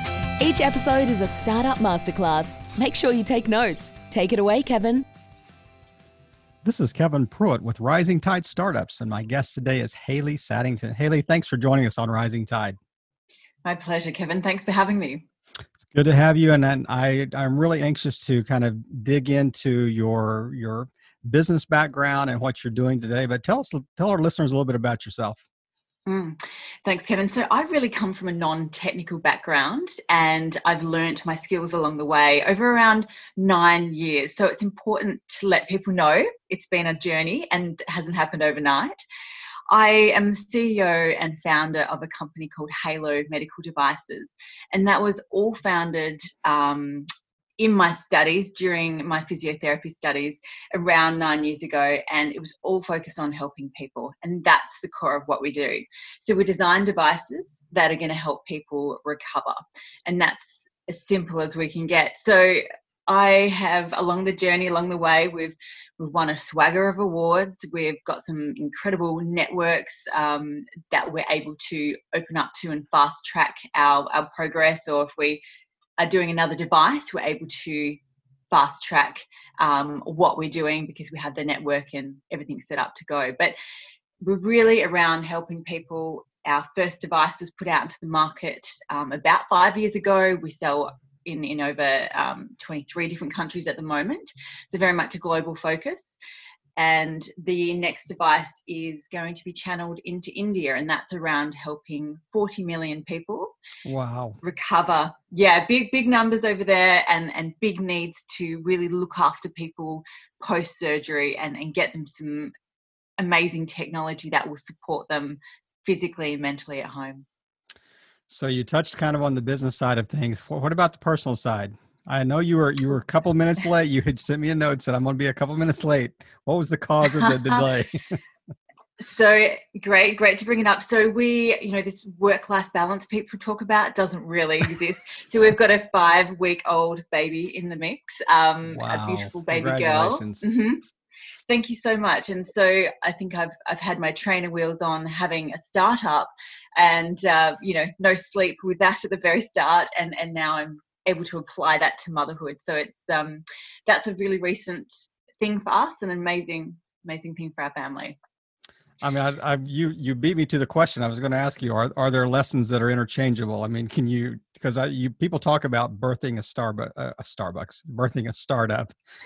Each episode is a startup masterclass. Make sure you take notes. Take it away, Kevin. This is Kevin Pruitt with Rising Tide Startups, and my guest today is Haley Saddington. Haley, thanks for joining us on Rising Tide. My pleasure, Kevin. Thanks for having me. Good to have you, and, and I I'm really anxious to kind of dig into your your business background and what you're doing today. But tell us tell our listeners a little bit about yourself. Mm. Thanks, Kevin. So I really come from a non-technical background, and I've learnt my skills along the way over around nine years. So it's important to let people know it's been a journey and hasn't happened overnight. I am the CEO and founder of a company called Halo Medical Devices, and that was all founded um, in my studies during my physiotherapy studies around nine years ago and it was all focused on helping people and that's the core of what we do. So we design devices that are going to help people recover and that's as simple as we can get. So I have along the journey, along the way, we've we've won a swagger of awards. We've got some incredible networks um, that we're able to open up to and fast track our, our progress. Or if we are doing another device, we're able to fast track um, what we're doing because we have the network and everything set up to go. But we're really around helping people. Our first device was put out into the market um, about five years ago. We sell in, in over um, 23 different countries at the moment. So, very much a global focus. And the next device is going to be channeled into India, and that's around helping 40 million people. Wow. Recover. Yeah, big, big numbers over there, and, and big needs to really look after people post surgery and, and get them some amazing technology that will support them physically and mentally at home. So you touched kind of on the business side of things. What about the personal side? I know you were you were a couple minutes late. You had sent me a note said I'm going to be a couple minutes late. What was the cause of the delay? so great, great to bring it up. So we, you know, this work-life balance people talk about doesn't really exist. so we've got a five-week-old baby in the mix, um, wow. a beautiful baby girl. Mm-hmm. Thank you so much. And so I think I've I've had my trainer wheels on having a startup and uh, you know no sleep with that at the very start and and now i'm able to apply that to motherhood so it's um that's a really recent thing for us an amazing amazing thing for our family I mean, I, I, you you beat me to the question. I was going to ask you: Are are there lessons that are interchangeable? I mean, can you because I you people talk about birthing a Starbucks a Starbucks birthing a startup.